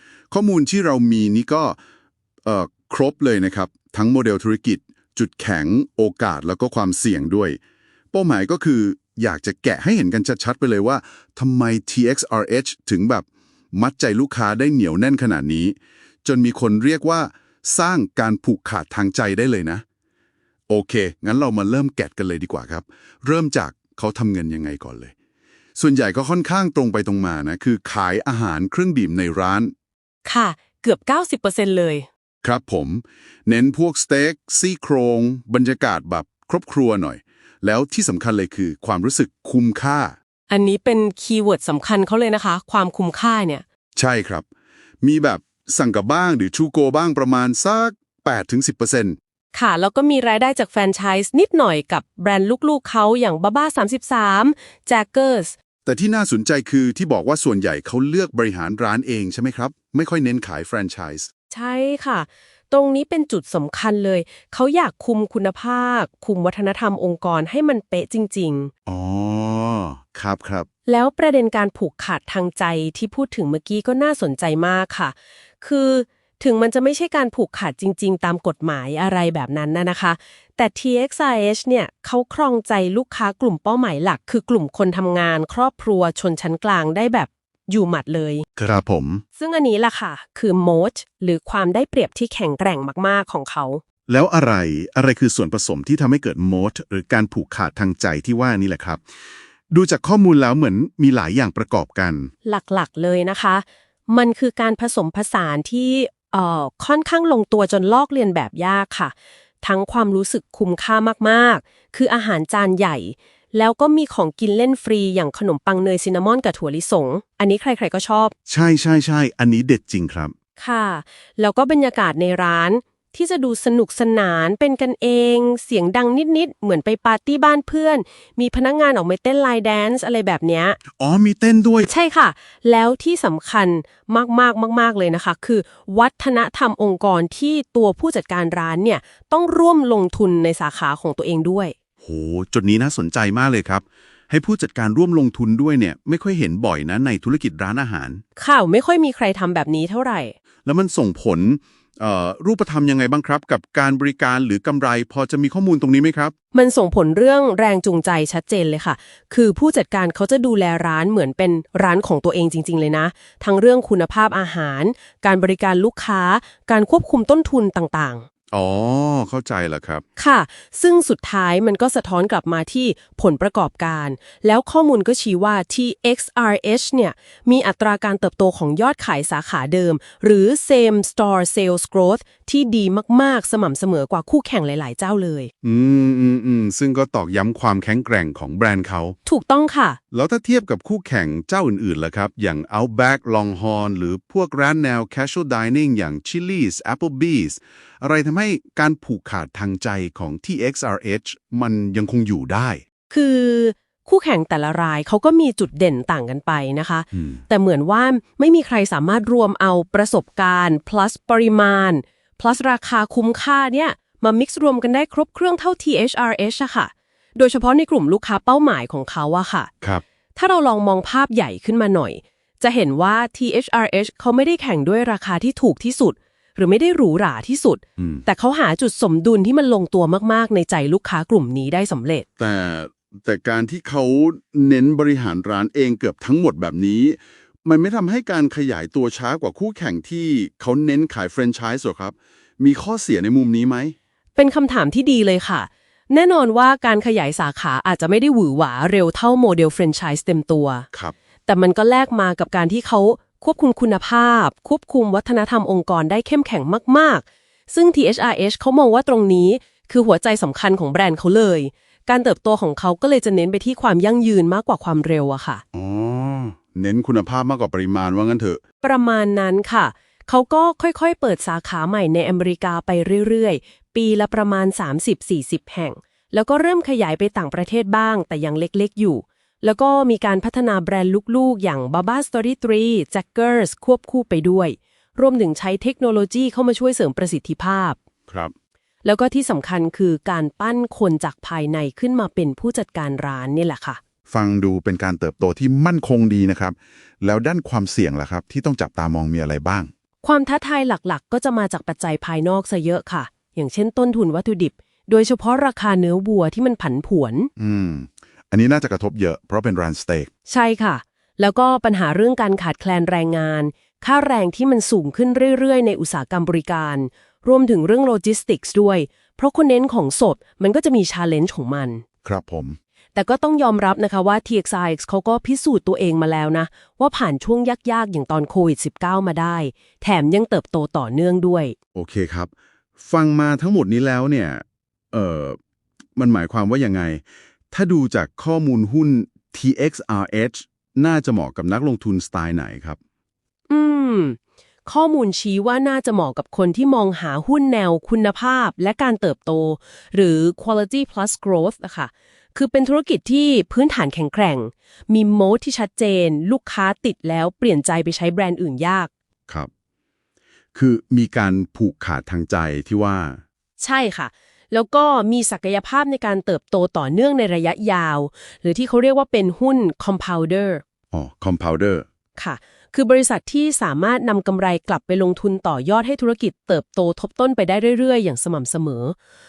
ข้อมูลที่เรามีนี่ก็ครบเลยนะครับ ทั้งโมเดลธุรกิจ จุดแข็งโอกาสแล้วก็ความเสี่ยงด้วย เป้าหมายก็คืออยากจะแกะให้เห็นกันชัดๆไปเลยว่าทำไม TXRH ถึงแบบมัดใจลูกค้าได้เหนียวแน่นขนาดนี้ จนมีคนเรียกว่า สร้างการผูกขาดทางใจได้เลยนะ โอเค งั้นเรามาเริ่มแกะกันเลยดีกว่าครับ เริ่มจากเขาทำเงินยังไงก่อนเลย ส่วนใหญ่ก็ค่อนข้างตรงไปตรงมานะ คือขายอาหารเครื่องดื่มในร้าน ค่ะ เกือบ 90%เลย ครับผม เน้นพวกสเต็กซี่โครง บรรยากาศแบบครบครัวหน่อย แล้วที่สำคัญเลยคือความรู้สึกคุ้มค่า อันนี้เป็นคีย์เวิร์ดสำคัญเขาเลยนะคะ ความคุ้มค่าเนี่ย ใช่ครับ มีแบบ สั่งกลับบ้างหรือชูโกบ้างประมาณสัก 8-10%ค่ะ แล้วก็มีรายได้จากแฟรนไชส์นิดหน่อยกับแบรนด์ลูกๆเขาอย่างบ้าบ้า33 Jaggers แต่ที่น่าสนใจคือที่บอกว่าส่วนใหญ่เขาเลือกบริหารร้านเองใช่ไหมครับ ไม่ค่อยเน้นขายแฟรนไชส์ ใช่ค่ะ ตรงนี้เป็นจุดสำคัญเลย เขาอยากคุมคุณภาพ คุมวัฒนธรรมองค์กรให้มันเป๊ะจริง อ๋อ ครับครับ ๆ แล้วประเด็นการผูกขาดทางใจที่พูดถึงเมื่อกี้ก็น่าสนใจมากค่ะ คือถึงมันจะไม่ใช่การผูกขาดจริง ๆ ตามกฎหมายอะไรแบบนั้นนะนะคะ แต่ TXIH เนี่ยเขาครองใจลูกค้ากลุ่มเป้าหมายหลัก คือกลุ่มคนทำงาน ครอบครัวชนชั้นกลางได้แบบอยู่หมัดเลย ครับผม ซึ่งอันนี้ล่ะค่ะ คือ moat หรือความได้เปรียบที่แข็งแกร่งมาก ๆ ของเขา แล้วอะไรอะไรคือส่วนผสมที่ทำให้เกิดโมดหรือการผูกขาดทางใจที่ว่านี่แหละครับ ดูจากข้อมูลแล้วเหมือนมีหลายอย่างประกอบกัน หลักๆ เลยนะคะ มันคือการผสมผสานที่เอ่อค่อนข้างลงตัวจนลอกเลียนแบบยากค่ะ ทั้งความรู้สึกคุ้มค่ามากๆ คืออาหารจานใหญ่ แล้วก็มีของกินเล่นฟรีอย่างขนมปังเนยซินนามอนกับถั่วลิสง อันนี้ใครๆก็ชอบ ใช่ใช่ใช่อันนี้เด็ดจริงครับ ค่ะ แล้วก็บรรยากาศในร้าน ที่จะดูสนุกสนานเป็นกันเอง เสียงดังนิด ๆ เหมือนไปปาร์ตี้บ้านเพื่อน มีพนักงานออกมาเต้นไลน์แดนซ์อะไรแบบเนี้ย อ๋อมีเต้นด้วย ใช่ค่ะ แล้วที่สำคัญมากๆมาก ๆ เลยนะคะ คือ วัฒนธรรมองค์กรที่ตัวผู้จัดการร้านเนี่ยต้องร่วมลงทุนในสาขาของตัวเองด้วย โหจุดนี้น่าสนใจมากเลยครับ ให้ผู้จัดการร่วมลงทุนด้วยเนี่ย ไม่ค่อยเห็นบ่อยนะในธุรกิจร้านอาหาร ข่าวไม่ค่อยมีใครทำแบบนี้เท่าไหร่ แล้วมันส่งผลเอ่อ รูปธรรมยังไงบ้างครับ กับการบริการหรือกำไร พอจะมีข้อมูลตรงนี้ไหมครับ มันส่งผลเรื่องแรงจูงใจชัดเจนเลยค่ะ คือผู้จัดการเขาจะดูแลร้านเหมือนเป็นร้านของตัวเองจริง ๆ เลยนะ ทั้งเรื่องคุณภาพอาหาร การบริการลูกค้า การควบคุมต้นทุนต่างๆ อ๋อ เข้าใจแล้วครับ ค่ะ ซึ่งสุดท้ายมันก็สะท้อนกลับมาที่ผลประกอบการ แล้วข้อมูลก็ชี้ว่า TXRH เนี่ย มีอัตราการเติบโตของยอดขายสาขาเดิม หรือ same store sales growth ที่ดีมากๆ สม่ำเสมอกว่าคู่แข่งหลาย ๆ เจ้าเลย อืมอืมอืมซึ่งก็ตอกย้ำความแข็งแกร่งของแบรนด์เขา ถูกต้องค่ะ แล้วถ้าเทียบกับคู่แข่งเจ้าอื่นๆล่ะครับ อย่าง Outback Longhorn หรือพวกร้านแนว casual dining อย่าง Chili's Applebee's อะไรทำให้การผูกขาดทางใจของ TXRH มันยังคงอยู่ได้ คือคู่แข่งแต่ละรายเขาก็มีจุดเด่นต่างกันไปนะคะอืมแต่เหมือนว่าไม่มีใครสามารถรวมเอาประสบการณ์ plus ปริมาณ plus ราคาคุ้มค่าเนี่ยมา mix รวมกันได้ครบเครื่องเท่า THRH อะค่ะ โดยเฉพาะในกลุ่มลูกค้าเป้าหมายของเขาอะค่ะ ครับ ถ้าเราลองมองภาพใหญ่ขึ้นมาหน่อย จะเห็นว่า THRH เขาไม่ได้แข่งด้วยราคาที่ถูกที่สุด หรือไม่ได้หรูหราที่สุดอืมแต่เขาหาจุดสมดุลที่มันลงตัวมากๆ ในใจลูกค้ากลุ่มนี้ได้สำเร็จ แต่แต่การที่เขาเน้นบริหารร้านเองเกือบทั้งหมดแบบนี้ มันไม่ทำให้การขยายตัวช้ากว่าคู่แข่งที่เขาเน้นขายแฟรนไชส์หรอครับ มีข้อเสียในมุมนี้ไหม เป็นคำถามที่ดีเลยค่ะ แน่นอนว่าการขยายสาขาอาจจะไม่ได้หวือหวาเร็วเท่าโมเดลแฟรนไชส์เต็มตัวครับแต่มันก็แลกมากับการที่เขา ควบคุมคุณภาพ ควบคุมวัฒนธรรมองค์กรได้เข้มแข็งมาก ๆ ซึ่ง THRH เขามองว่าตรงนี้คือหัวใจสำคัญของแบรนด์เขาเลย การเติบโตของเขาก็เลยจะเน้นไปที่ความยั่งยืนมากกว่าความเร็วอะค่ะ อ๋อ เน้นคุณภาพมากกว่าปริมาณว่างั้นเถอะ ประมาณนั้นค่ะ เขาก็ค่อยๆ เปิดสาขาใหม่ในอเมริกาไปเรื่อยๆ ปีละประมาณ 30-40 แห่ง แล้วก็เริ่มขยายไปต่างประเทศบ้าง แต่ยังเล็กๆอยู่ แล้วก็มีการพัฒนาแบรนด์ลูกๆ อย่าง Baba Story 3 Jaggers ควบคู่ไปด้วย รวมถึงใช้เทคโนโลยีเข้ามาช่วยเสริมประสิทธิภาพ ครับ แล้วก็ที่สำคัญคือการปั้นคนจากภายในขึ้นมาเป็นผู้จัดการร้านนี่แหละค่ะ ฟังดูเป็นการเติบโตที่มั่นคงดีนะครับ แล้วด้านความเสี่ยงล่ะครับ ที่ต้องจับตามองมีอะไรบ้าง ความท้าทายหลักๆ ก็จะมาจากปัจจัยภายนอกซะเยอะค่ะ อย่างเช่นต้นทุนวัตถุดิบ โดยเฉพาะราคาเนื้อวัวที่มันผันผวน อืม อันนี้น่าจะกระทบเยอะเพราะเป็นร้านสเต็กใช่ค่ะ แล้วก็ปัญหาเรื่องการขาดแคลนแรงงาน ค่าแรงที่มันสูงขึ้นเรื่อยๆ ในอุตสาหกรรมบริการ รวมถึงเรื่องโลจิสติกส์ด้วย เพราะคนเน้นของสดมันก็จะมีชาเลนจ์ของมัน ครับผม แต่ก็ต้องยอมรับนะคะว่า TXIX เขาก็พิสูจน์ตัวเองมาแล้วนะ ว่าผ่านช่วงยากๆ อย่างตอนโควิด -19 มาได้ แถมยังเติบโตต่อเนื่องด้วย โอเคครับ ฟังมาทั้งหมดนี้แล้วเนี่ย เอ่อมันหมายความว่ายังไง ถ้าดูจากข้อมูลหุ้น TXRH น่าจะเหมาะกับนักลงทุนสไตล์ไหนครับ อืม ข้อมูลชี้ว่าน่าจะเหมาะกับคนที่มองหาหุ้นแนวคุณภาพและการเติบโต หรือ quality plus growth นะคะคือเป็นธุรกิจที่พื้นฐานแข็งแกร่ง มีโมดที่ชัดเจน ลูกค้าติดแล้วเปลี่ยนใจไปใช้แบรนด์อื่นยาก ครับ คือมีการผูกขาดทางใจที่ว่า ใช่ค่ะ แล้วก็มีศักยภาพในการเติบโตต่อเนื่องในระยะยาว หรือที่เขาเรียกว่าเป็นหุ้น compounder อ๋อ compounder ค่ะ คือบริษัทที่สามารถนำกำไรกลับไปลงทุนต่อยอดให้ธุรกิจเติบโตทบต้นไปได้เรื่อย ๆ อย่างสม่ำเสมอ